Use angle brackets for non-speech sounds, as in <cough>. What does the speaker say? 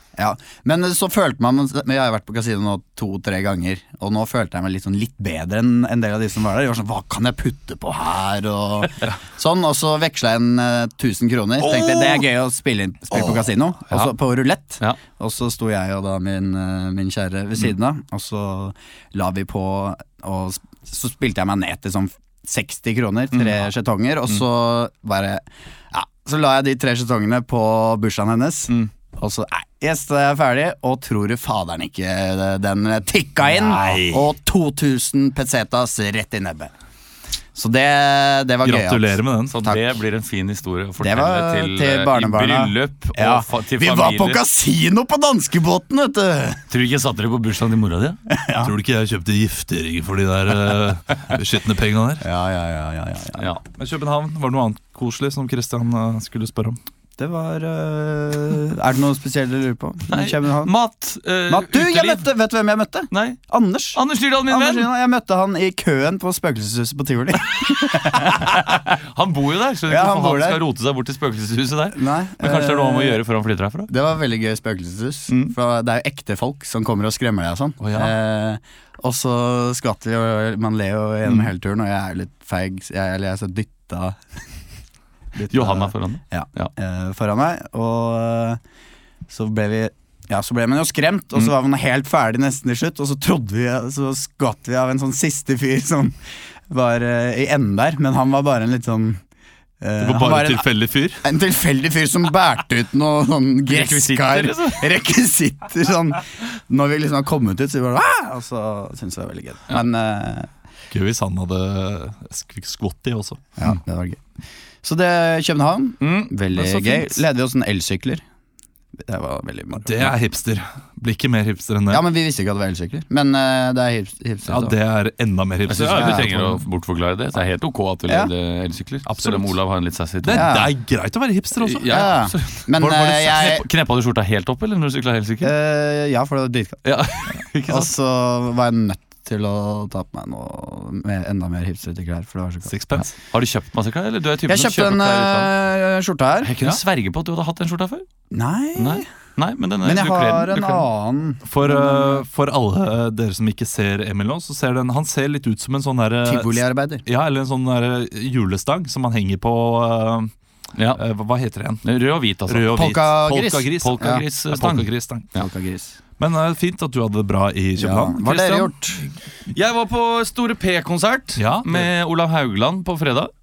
Ja. Men så følte man Men Jeg har vært på kasino nå to-tre ganger, og nå følte jeg meg litt, sånn litt bedre enn en del av de som var der. Jeg var sånn, Hva kan jeg putte på her? Og sånn, og så veksla jeg inn eh, 1000 kroner. Tenkte jeg, Det er gøy å spille, inn- spille på kasino. Og så på rulett. Ja. Og så sto jeg og da min, eh, min kjære ved siden av, og så la vi på og sp- så spilte jeg meg ned til sånn 60 kroner, tre skjetonger, og så bare Ja, så la jeg de tre skjetongene på bursdagen hennes, og så Nei, yes, da er jeg ferdig, og tror du faderen ikke det- den tikka inn, Nei. og 2000 pesetas rett i nebbet. Så det, det var gøy. Gratulerer med den. Så Takk. det blir en fin historie å Det fortelle var til, til eh, barnebarna. i bryllup og Ja. fa til Vi var på familier. kasino på danskebåten, vet du! Tror du ikke jeg satte dere på bursdagen til mora di? Tror du ikke jeg kjøpte giftering for de der <laughs> uh, skitne pengene der? Ja, ja, ja, ja, ja. Ja. Men København, var det noe annet koselig som Christian eh, skulle spørre om? Det var øh, Er det noe spesielt dere lurer på? Nei, København? Mat, eh, Matt, du, jeg uteliv. møtte, vet du hvem jeg møtte? Nei. Anders. Anders Nyrdal, min Anders, venn. Jonas, jeg møtte han i køen på Spøkelseshuset på <laughs> Tivoli. Han bor jo der, så Ja, ikke han han, bor der. skal rote seg bort til spøkelseshuset der. Nei, Men kanskje det er noe han må øh, gjøre før han flytter herfra? Det var veldig gøy spøkelseshus. For det er jo ekte folk som kommer og skremmer deg og sånn. ja. eh, og så skvatt vi, og man ler jo Mm. gjennom hele turen, og jeg er jo litt feig. så Jeg, eller jeg er så dytta, dytta Johanna foran deg. ja, Ja. eh, foran meg. Og eh, så ble vi ja, så ble man jo skremt, og Mm. så var man helt ferdig nesten til slutt. Og så trodde vi, så skvatt vi av en sånn siste fyr som var eh, i enden der, men han var bare en litt sånn eh, Det var han bare var en en, tilfeldig fyr. en tilfeldig fyr som bærte ut noe sånn Rekvisitter, gresskar. liksom. Rekvisitter, sånn. Når vi liksom har kommet ut, så vi bare «Ah!» Og så syntes jeg det var veldig gøy. Men eh, Gøy hvis han hadde sk- skvott i også. ja, det var gøy. Så det er København. Mm. Veldig Men så gøy. fint. Leder vi oss en elsykler. Det var veldig moro. Det er hipster. Blir ikke mer hipster enn det. Ja, men vi visste ikke at det var elsykler. Men eh, det er hips hipster. Ja, da. det er enda mer Jeg hipster. synes Ja, ikke ja. du trenger å bortforklare det. Det er helt ok at vi Ja. leder elsykler. Absolutt. Selv om Olav har en litt sassy Det, tone. det er greit å være hipster også. Ja, Ja, <laughs> absolutt. Men Var- var det eh, jeg Knepp- Kneppa du skjorta helt opp, eller når du sykla elsykkel? eh, Ja, for det var dritkaldt. Ja, ikke Og sant? så var jeg nødt til å ta på meg noe med enda mer hipstrete klær, for det var så kaldt. Sixpence. Har du kjøpt masse klær? Eller du er typen Jeg som kjøpte kjøper en klær utenlands? eh, skjorte her. Jeg kunne sverge på at du hadde hatt den skjorta før. Nei. Nei, Nei men den er Men jeg du kler har den, en du kler den. annen. For, eh, for alle eh, dere som ikke ser Emil nå, så ser den, han ser litt ut som en sånn derre Tivoliarbeider. Ja, eller en sånn der julestang som han henger på Ja. eh, eh, Hva heter det igjen? Rød og hvit, altså. Rød og hvit. Polkagris. Polkagris. Ja, Polkagrisstang. polkagrisstang. Ja. Polkagris. Men eh, fint at du hadde det bra i Ja. København. Hva har dere Christian? gjort? Jeg var på Store P-konsert Ja. med Olav Haugland på fredag.